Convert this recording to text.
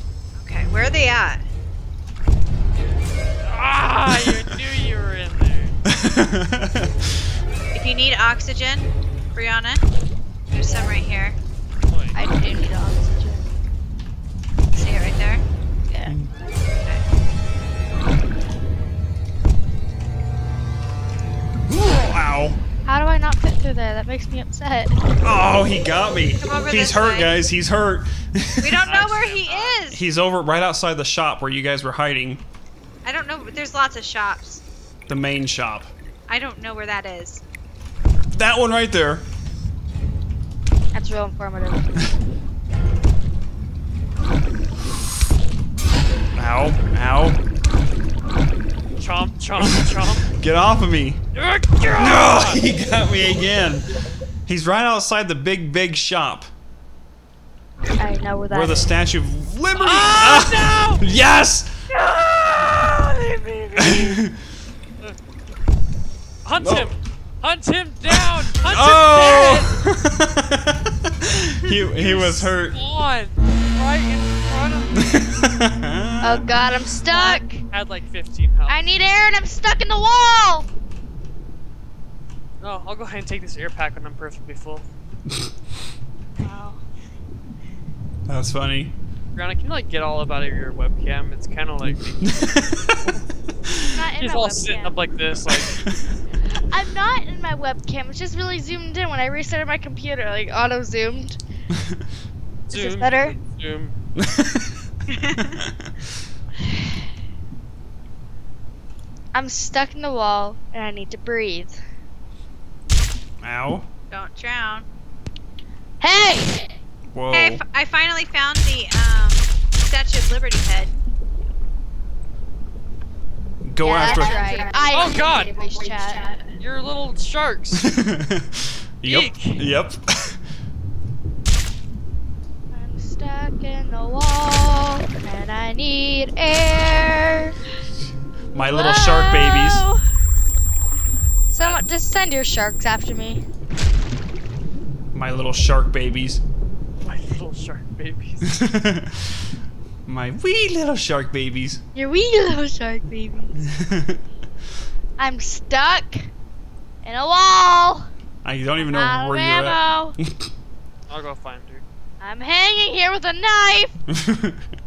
Okay, where are they at? Ah, you knew you were in there. If you need oxygen, Brianna, there's some right here. Wait, I do need oxygen. See it right there? Yeah. Ow. How do I not fit through there? That makes me upset. Oh, he got me. He's hurt, way. guys. He's hurt. We don't know where he is. He's over right outside the shop where you guys were hiding. I don't know. There's lots of shops. The main shop. I don't know where that is. That one right there. That's real informative. Ow. Ow. chomp, chomp, chomp. Get off of me. No, No, he got me again. He's right outside the big, big shop I know where that where the is. Statue of Liberty. Oh, Ah! Yes. No! Leave me be. Hunt Oh. him! Hunt him down! Hunt Oh! he him he was hurt. Spawn right in front of me. Oh god, I'm stuck! Had like 15 health. I need air and I'm stuck in the wall! No, I'll go ahead and take this air pack when I'm perfectly full. Wow. That's funny. Brianna, can you like get all up out of your webcam? It's kind of like Not in she's my all sitting up like this, like I'm not in my webcam. It's just really zoomed in when I restarted my computer, like auto zoomed. Is this zoom, better? zoom. I'm stuck in the wall and I need to breathe. Ow. Don't drown. Hey! Whoa. Hey, I, f- I finally found the um, Statue of Liberty head. Go yeah, after. That's right. I Oh, God. Voice chat. Your little sharks. yep. Eek. Yep. I'm stuck in the wall and I need air. My little shark babies. Whoa. Someone just send your sharks after me. My little shark babies. My little shark babies. My wee little shark babies. Your wee little shark babies. I'm stuck in a wall. I don't even know Out where you're ammo. at. I'll go find her. I'm hanging here with a knife.